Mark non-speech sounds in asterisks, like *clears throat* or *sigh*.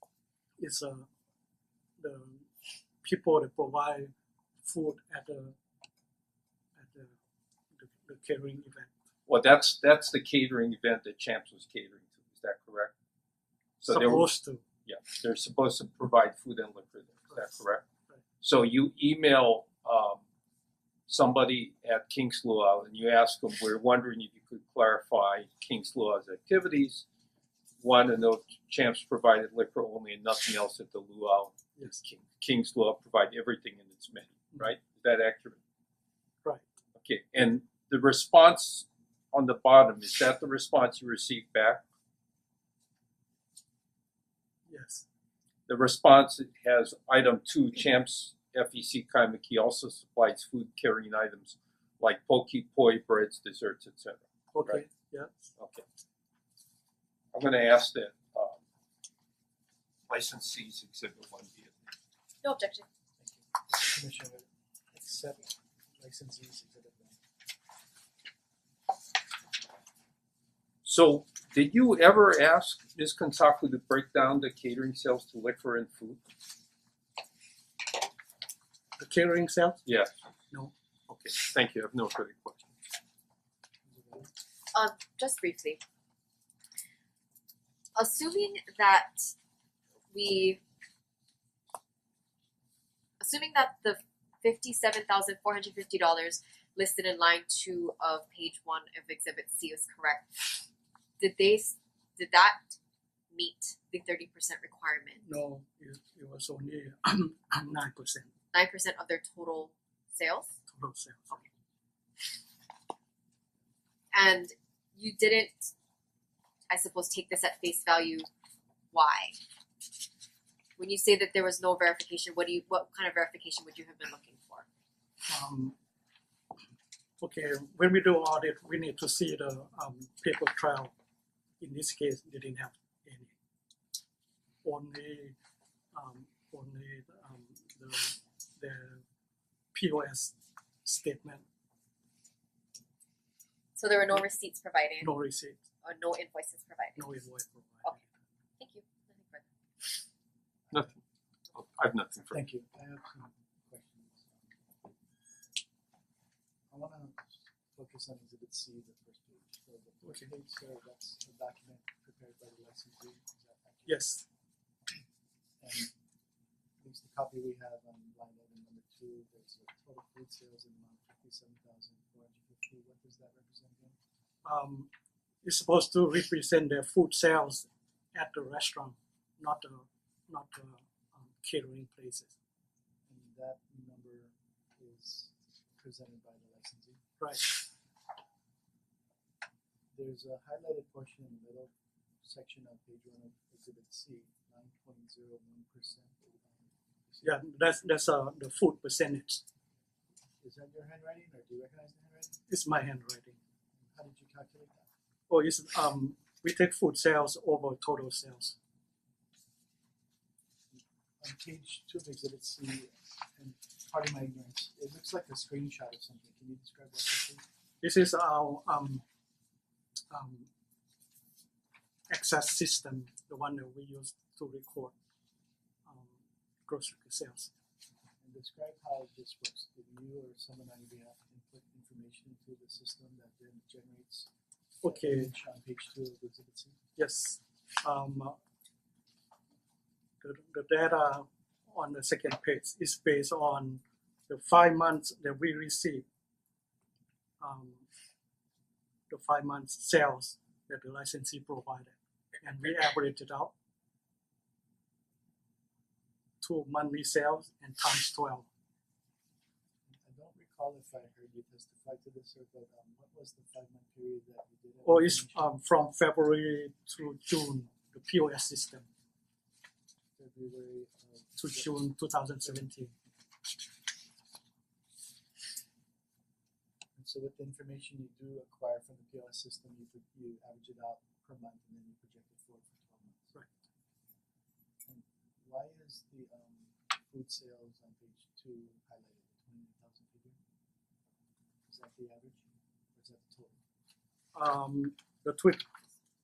is uh, the people that provide food at the at the, the, the catering event. Well, that's that's the catering event that Champs was catering to. Is that correct? So they were, Supposed to. yeah, they're supposed to provide food and liquor. There. Is Right. that correct? Right. So you email um, somebody at King's Luau and you ask them, "We're wondering if you could clarify King's Luau's activities." One, to know if Champs provided liquor only and nothing else at the Luau. Yes. King, King's Law provide everything in its menu, right? Is that accurate? Right. Okay, and the response on the bottom, is that the response you received back? Yes. The response has item two, Champs FEC Kaimaki also supplies food carrying items like poke, poi, breads, desserts, etc. Okay. Right. Yeah. Okay. I'm gonna ask that, um, licensees exhibit one be No objection. Commissioner, accept licensees exhibit one. So, did you ever ask Ms. Kansaku to break down the catering sales to liquor and food? The catering sales. Yes. No. Okay, thank you, I have no further questions. Um, just briefly. Assuming that we assuming that the fifty-seven thousand four hundred fifty dollars listed in line two of page one of exhibit C is correct, did they s- did that meet the thirty percent requirement? No, it, it was only *clears throat* nine percent Nine percent of their total sales? total sales. and you didn't i suppose take this at face value why when you say that there was no verification what do you what kind of verification would you have been looking for Um, okay, when we do audit, we need to see the um, paper trail. In this case, they didn't have any. Only, um, only um, the the POS statement, so there were no receipts provided no receipt, or no invoices provided no invoice provided. Okay. thank you Nothing further. Nothing, I have nothing for Thank you. I have some questions. I wanna focus on exhibit C, the first page, so the first page, so that's a document prepared by the licensee, is that accurate? Yes, And at least the copy we have on line item number two, there's a total food sales in the amount of fifty-seven thousand four hundred fifty, what does that represent again? um, it's supposed to represent the food sales at the restaurant, not the not the um, catering places. And that number is presented by the licensee. Right. There's a highlighted portion in the middle section of page one of exhibit C, nine point zero one percent. Yeah, that's that's uh, the food percentage. Is that your handwriting or do you recognize the handwriting? It's my handwriting. How did you calculate that? Oh, it's um we take food sales over total sales. On page two of exhibit C, and pardon my ignorance, it looks like a screenshot of something, can you describe what this is? This is our um um access system, the one that we use to record um grocery sales. And describe how this works, did you or someone on your behalf input information into the system that then generates the Okay. image on page two of exhibit C? Yes, um the the data on the second page is based on the five months that we receive. Um the five months sales that the licensee provided and we average it out. to monthly sales and times twelve. I don't recall if I heard you testify to this or but um what was the five month period that you did? have Or it's information? um from February through June, the POS system February of. to June two thousand seventeen. And so with the information you do acquire from the POS system, you pro- you average it out per month and then you project it forward for twelve months. Right. And why is the um food sales on page two highlighted, twenty nine thousand figure? Is that the average or is that the total? um the tweet